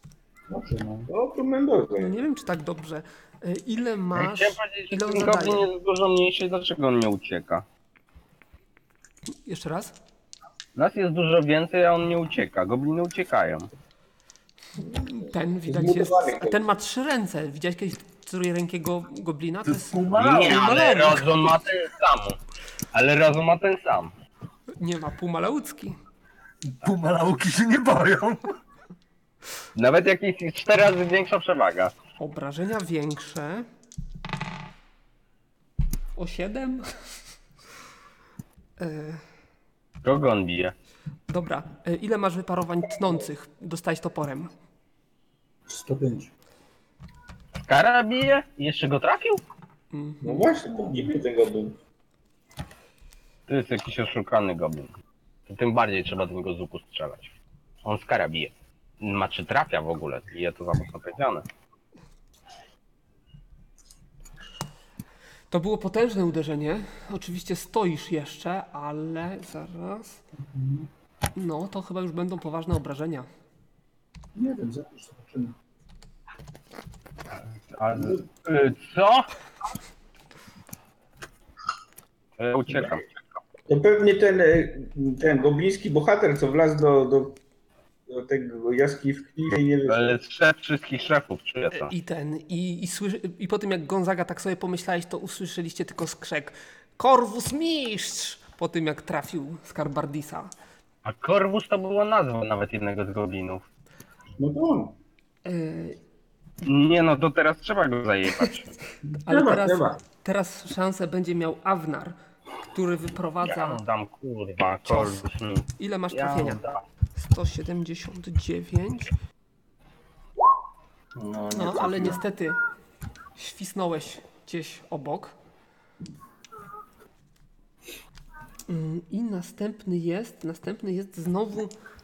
Dobrze, no. No, to Mendoza. No nie wiem, czy tak dobrze. E, Ile Ja masz? No Chciałem powiedzieć, że Ile on ten goblin zadaje? jest dużo mniejszy, dlaczego on nie ucieka? Jeszcze raz? Nas jest dużo więcej, a on nie ucieka. Gobliny uciekają. Ten widać jest. Zmutowany A ten ma trzy ręce. Widziałeś kiedyś trójrękiego goblina? To jest... Pumala, Nie, ale maleńko. rozum ma ten sam. Ale rozum ma ten sam. Nie ma półmaleucki. pumalałki się nie boją. Nawet jakieś cztery razy większa przewaga. Obrażenia większe. O 7. Kogo on bije? Dobra. E, Ile masz wyparowań tnących? Dostałeś toporem. 105. Kara bije? Jeszcze go trafił? No właśnie, to nie wiem tego był. To jest jakiś oszukany goblin. To tym bardziej trzeba do niego z łuku strzelać. On z kara bije. Ma czy trafia w ogóle? Bije to za mocno powiedziane. To było potężne uderzenie. Oczywiście stoisz jeszcze, ale zaraz. No, to chyba już będą poważne obrażenia. Nie wiem, zapisz, zobaczymy. Ale... Y, Co? Y, Uciekam. To pewnie ten, e, ten gobliński bohater, co wlazł do, do, do tego jaskiwki i nie wiem. Ale szef wszystkich szefów, czuję to. I ten, i, i, słyszy, i po tym jak Gonzaga tak sobie pomyślałeś, to usłyszeliście tylko skrzyk Korwus mistrz! Po tym jak trafił Skarbardisa. A Korwus to była nazwa nawet jednego z goblinów. No to on. Yy, Nie no, to teraz trzeba go zajebać. ale Trzeba, teraz, trzeba. teraz szansę będzie miał Awnar, który Ja wyprowadza... mu dam kurwa, Korwus. mi. Ile masz Ja mu trafienia? dam. 179. No, nie No, ale trafiłem. niestety świsnąłeś gdzieś obok. Mm, I następny jest, następny jest znowu